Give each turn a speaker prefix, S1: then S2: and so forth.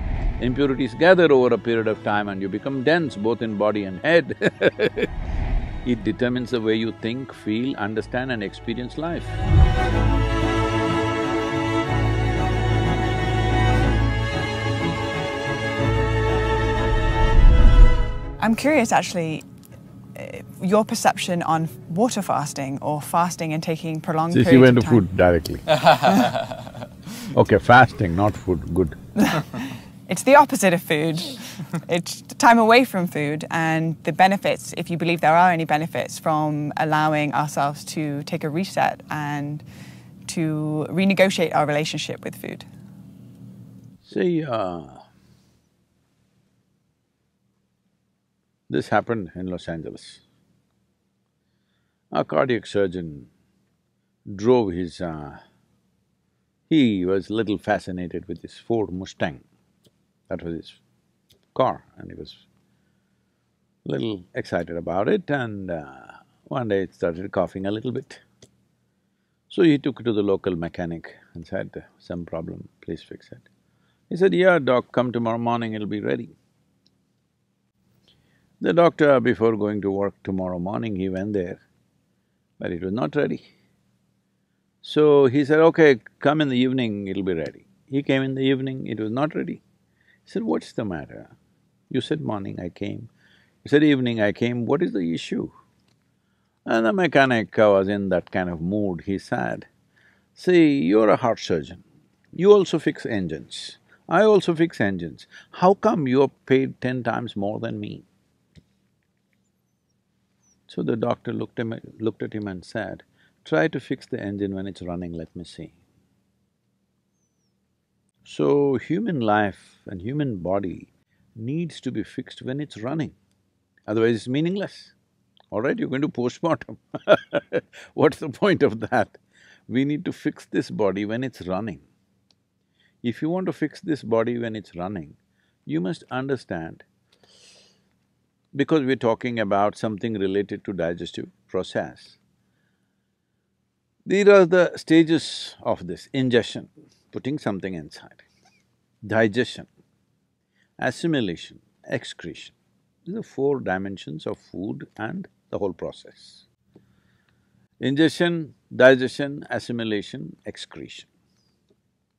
S1: Impurities gather over a period of time and you become dense both in body and head It determines the way you think, feel, understand and experience life.
S2: I'm curious actually, your perception on water fasting or fasting and taking prolonged
S1: See,
S2: periods
S1: she went to food directly. okay, fasting, not food, good.
S2: It's the opposite of food. it's time away from food and the benefits, if you believe there are any benefits from allowing ourselves to take a reset and to renegotiate our relationship with food.
S1: See, uh, this happened in Los Angeles. A cardiac surgeon drove his… Uh, he was little fascinated with his Ford Mustang. That was his car and he was little excited about it and uh, one day it started coughing a little bit. So he took it to the local mechanic and said, some problem, please fix it. He said, yeah, doc, come tomorrow morning, it'll be ready. The doctor, before going to work tomorrow morning, he went there, but it was not ready. So he said, okay, come in the evening, it'll be ready. He came in the evening, it was not ready. He said, what's the matter? You said morning, I came. He said evening, I came, what is the issue? And the mechanic was in that kind of mood, he said, see, you're a heart surgeon, you also fix engines, I also fix engines. How come you're paid ten times more than me? So the doctor looked, him, looked at him and said, try to fix the engine when it's running, let me see. So human life and human body needs to be fixed when it's running, otherwise it's meaningless. All right, you're going to postmortem What's the point of that? We need to fix this body when it's running. If you want to fix this body when it's running, you must understand, because we're talking about something related to digestive process, these are the stages of this ingestion, putting something inside, digestion, assimilation, excretion. These are four dimensions of food and the whole process. Ingestion, digestion, assimilation, excretion.